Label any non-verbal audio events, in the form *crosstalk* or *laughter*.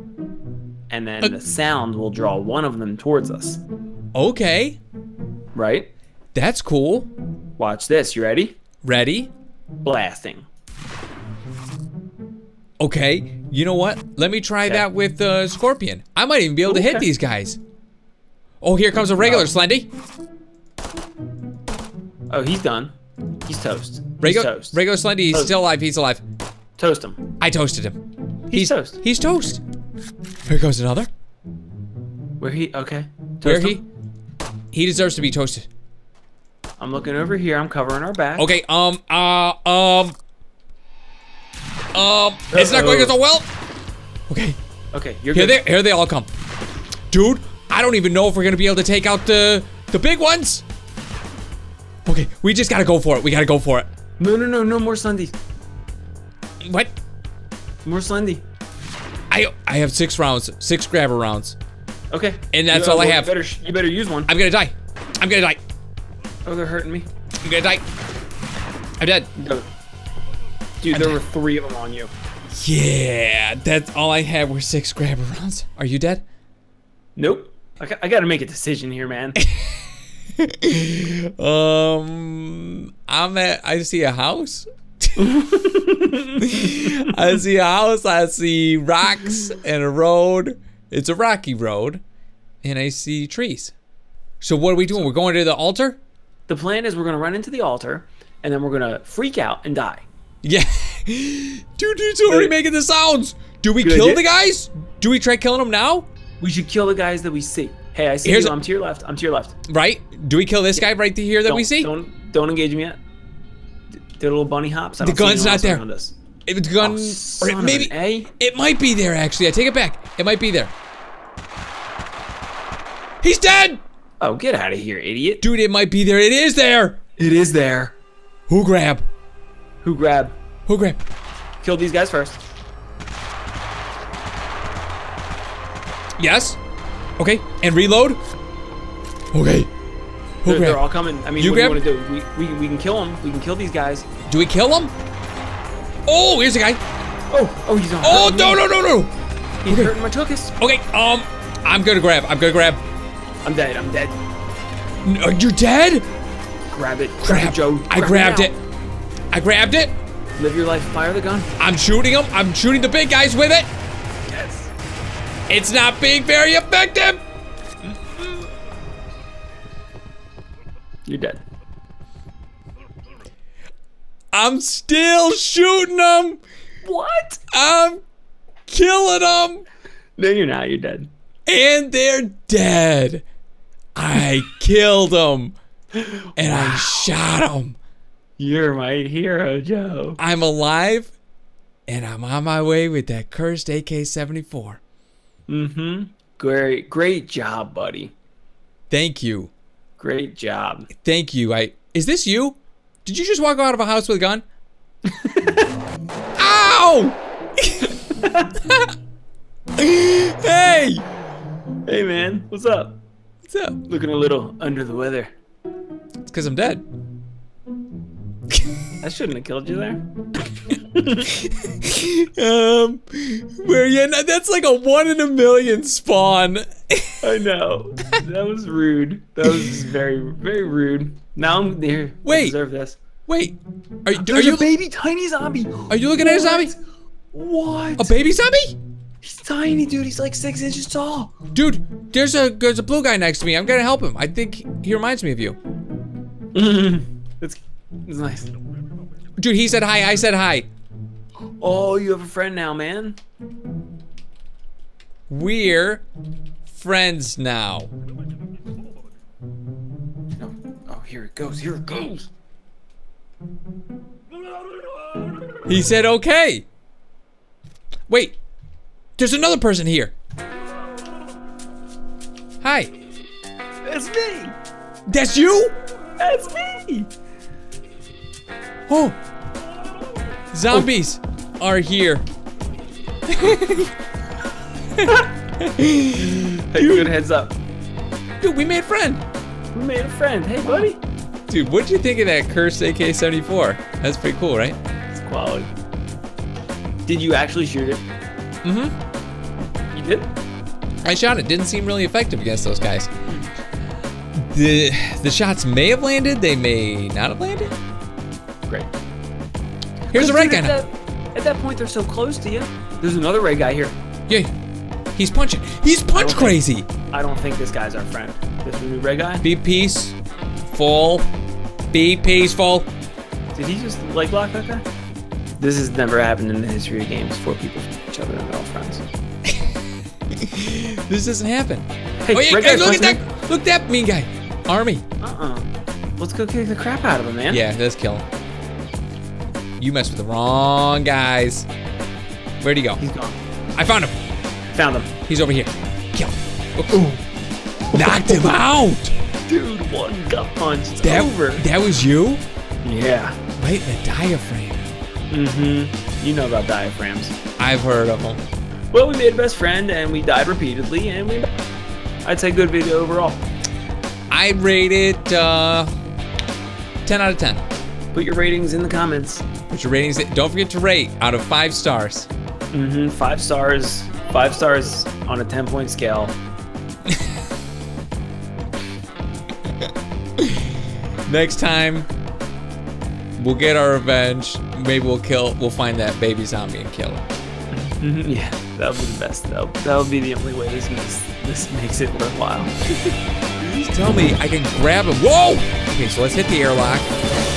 and then the sound will draw one of them towards us. Okay. Right? That's cool. Watch this. You ready? Ready? Blasting. Okay. You know what? Let me try Okay. that with uh, Scorpion. I might even be able to hit these guys. Oh, here comes a regular Oh. Slendy. Oh, he's done. He's toast. He's Regular, toast. regular Slendy. He's Toast. still alive. He's alive. Toast him. I toasted him. He's toast. He's toast. Here goes another. Where he? Okay. Where Toast he? him. He deserves to be toasted. I'm looking over here. I'm covering our back. Okay. Um. Uh. Um. Um. It's not going so well. Okay. Okay. You're Here good. they. Here they all come. Dude, I don't even know if we're gonna be able to take out the the big ones. Okay. We just gotta go for it. We gotta go for it. No, no, no, no more Slendy. What? More Slendy. I I have six rounds. Six grabber rounds. Okay. And that's You- all I have. You better, you better use one. I'm gonna die. I'm gonna die. Oh, they're hurting me. I'm gonna die. I'm dead. Dude, there were three of them on you. Yeah, that's all I had were six grabber rounds. Are you dead? Nope. I, I gotta make a decision here, man. *laughs* *laughs* Um, I'm at. I see a house. *laughs* I see a house. I see rocks and a road. It's a rocky road, and I see trees. So what are we doing? We're going to the altar. the plan is we're gonna run into the altar, and then we're gonna freak out and die. Yeah, *laughs* dude, dude's already making the sounds. Do we Good kill idea. the guys? Do we try killing them now? We should kill the guys that we see. Hey, I see Here's you. a- I'm to your left. I'm to your left. Right? Do we kill this guy right here that Don't, we see? Don't don't engage me yet. The little bunny hops. The gun's anyone not there. us. If it's gun, Oh, or it, maybe A. it might be there. Actually, I take it back. It might be there. He's dead, Oh, get out of here, idiot! dude. It might be there. It is there. It is there. Who grab? Who grab? Who grab? Kill these guys first. Yes. Okay, and reload. Okay. They're, they're all coming. I mean, You what grab- do you want to do? We, we, we can kill them. We can kill these guys. Do we kill them? Oh, here's a guy. Oh, oh, he's on. Oh no no no no. He's hurting my tuchus. Okay, um, I'm gonna grab. I'm gonna grab. I'm dead. I'm dead. You're dead? Grab it. Grab Grab. it, Joe. I grabbed now. it. I grabbed it. Live your life. Fire the gun. I'm shooting him. I'm shooting the big guys with it. It's not being very effective. You're dead. I'm still shooting them. What? I'm killing them. No, you're not. You're dead. And they're dead. I killed them. And I shot them. You're my hero, Joe. I'm alive. And I'm on my way with that cursed AK 74. Mm-hmm. Great, great job, buddy. Thank you. Great job. Thank you. I Is this you? Did you just walk out of a house with a gun? *laughs* Ow! *laughs* hey! Hey, man. What's up? What's up? Looking a little under the weather. It's because I'm dead. *laughs* I shouldn't have killed you there. *laughs* Um, where yeah, no, that's like a one in a million spawn. *laughs* I know. That was rude. That was very, very rude. Now I'm there. Wait. I deserve this. Wait, are, are There's you a baby tiny zombie. are you looking at a zombie? What? A baby zombie? He's tiny, dude. He's like six inches tall. Dude, there's a there's a blue guy next to me. I'm gonna help him. I think he reminds me of you. *laughs* it's that's nice. Dude, he said hi. I said hi. Oh, you have a friend now, man. We're friends now. Oh, oh, here it goes. Here it goes. He said okay. Wait, there's another person here. Hi, That's me. that's you? That's me. Oh, zombies are here. Hey, good heads up. Dude, we made a friend. We made a friend. Hey, buddy. Dude, what'd you think of that cursed AK-74? That's pretty cool, right? It's quality. Did you actually shoot it? Mm-hmm. You did? I shot it. Didn't seem really effective against those guys. The the shots may have landed, they may not have landed. Great. Here's a red guy Dude, now. at that, at that point, they're so close to you. There's another red guy here. Yeah. He's punching. He's punch Okay. crazy. I don't think this guy's our friend. This new red guy. Be peaceful. Be peaceful. Did he just leg lock that guy? This has never happened in the history of games. Four people fight each other and they're all friends. *laughs* This doesn't happen. Hey, oh yeah, red hey, look at punching that! Look at that mean guy. Army. Uh-uh. Let's go kick the crap out of him, man. Yeah, let's kill him. You messed with the wrong guys. Where'd he go? He's gone. I found him. Found him. He's over here. Kill him. Ooh. Knocked him out. Dude, one gut punch. It's That, over. that was you? Yeah. Right in the diaphragm. Mm-hmm. You know about diaphragms. I've heard of them. Well, we made a best friend and we died repeatedly and we I'd say good video overall. I rate it uh, 10 out of 10. Put your ratings in the comments. Put your ratings. Don't forget to rate out of five stars. Mm-hmm. Five stars. Five stars on a 10 point scale. *laughs* Next time, we'll get our revenge. Maybe we'll kill. We'll find that baby zombie and kill it. Mhm, yeah, that would be the best. That that would be the only way this makes this makes it worthwhile. *laughs* Please tell me I can grab him. Whoa! Okay, so let's hit the airlock.